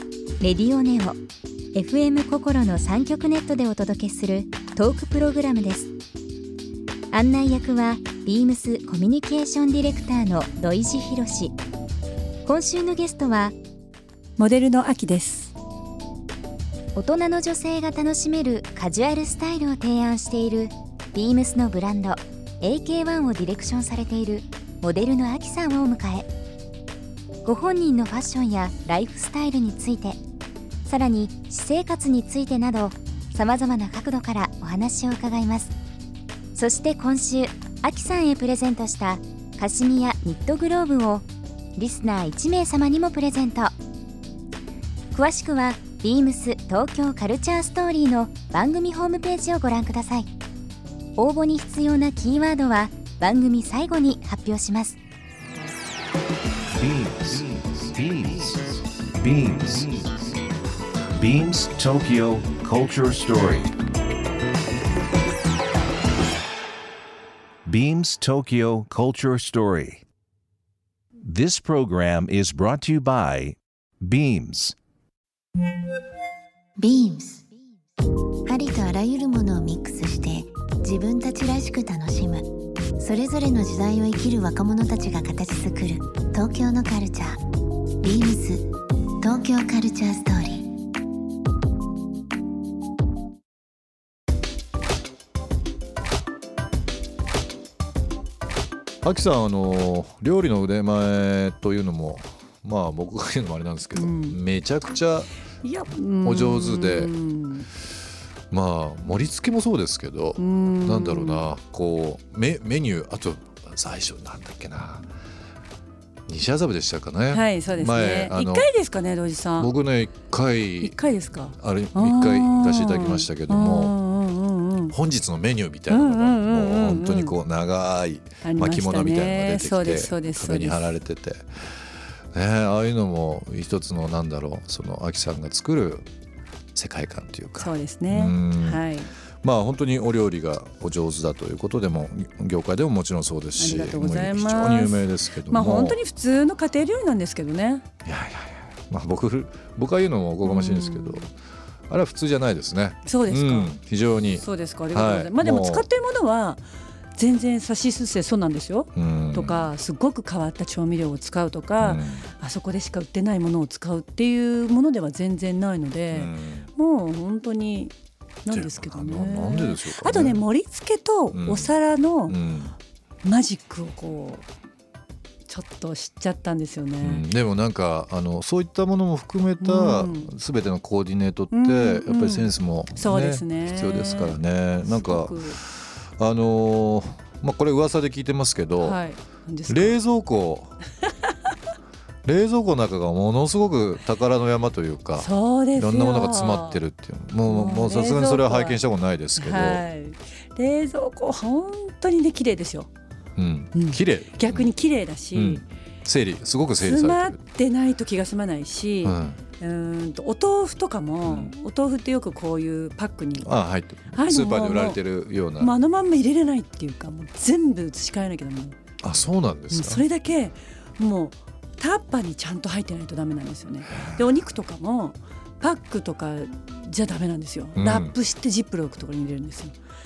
レディオネオ FM 心の三極ネットでお届けするトークプログラムです。案内役はビームスコミュニケーションディレクターの土井博志。今週のゲストはモデルの秋です大人の女性が楽しめるカジュアルスタイルを提案しているビームスのブランド AK1 をディレクションされているモデルの秋さんをお迎えご本人のファッションやライフスタイルについてさらに私生活についてなどさまざまな角度からお話を伺います。そして今週秋さんへプレゼントしたカシミヤニットグローブをリスナー1名様にもプレゼント。詳しくはビームス東京カルチャーストーリーの番組ホームページをご覧ください。応募に必要なキーワードは番組最後に発表します Beams. Beams. Beams. Beams Tokyo Culture Story. Beams Tokyo Culture Story. This program is brought to you by Beams. ビームスありとあらゆるものをミックスして自分たちらしく楽しむ。それぞれの時代を生きる若者たちが形作る。東京のカルチャー。ビームス。東京カルチャーストーリー。秋さんあの料理の腕前というのもまあ僕が言うのもあれなんですけど、うん。めちゃくちゃいやお上手でうんまあ盛り付けもそうですけど、うん。なんだろうなこうメメニューあと最初なんだっけな。西麻布でしたかね、はいそうです前ね一回ですかね土井さん。僕ね一回一回ですか。あれ一回行かせていただきましたけども本日のメニューみたいなのがもう本当にこう長い巻物みたいなのが出てきて壁に貼られてて、ね、ああいうのも一つのなんだろうその秋さんが作る世界観というか。そうですね。うん。はい。まあ本当にお料理がお上手だということでも業界でももちろんそうですしありがとうございます。もう非常に有名ですけども、まあ本当に普通の家庭料理なんですけどね。いやいやいや、まあ、僕僕が言うのもおこがましいんですけど、あれは普通じゃないですね。そうですか。ん、非常に。そうですか。ありがとうございます、はい。まあでも使ってるものは全然さしすせそうなんですよ、うんとかすごく変わった調味料を使うとか、うん。あそこでしか売ってないものを使うっていうものでは全然ないので、もう本当になんですけどね。ななんででしょうあとね盛り付けとお皿のうん。マジックをこうちょっと知っちゃったんですよね。うん。でもなんかあのそういったものも含めたうん。全てのコーディネートって、うんやっぱりセンスも、ねそうですね。必要ですからね。なんかあのーまあこれ噂で聞いてますけど、はい。冷蔵庫。冷蔵庫の中がものすごく宝の山というかそうですよ。いろんなものが詰まってるっていう。もうもうさすがにそれは拝見したことないですけど、はい、冷蔵庫本当にね綺麗ですよ。うん。うん。綺麗。逆に綺麗だし、うん整理すごく整理詰まっされてる。てないと気が済まないし、う、うんーんとお豆腐とかも、うんお豆腐ってよくこういうパックにあ入ってスーパーで売られてるような、もうあのまんま入れれないっていうかもう全部移し替えなきゃダメあそうなんですかそれだけもうタッパーにちゃんと入ってないとダメなんですよね。でお肉とかもパックとかじゃダメなんですよ。うんラップしてジップロックとかに入れるんですよ。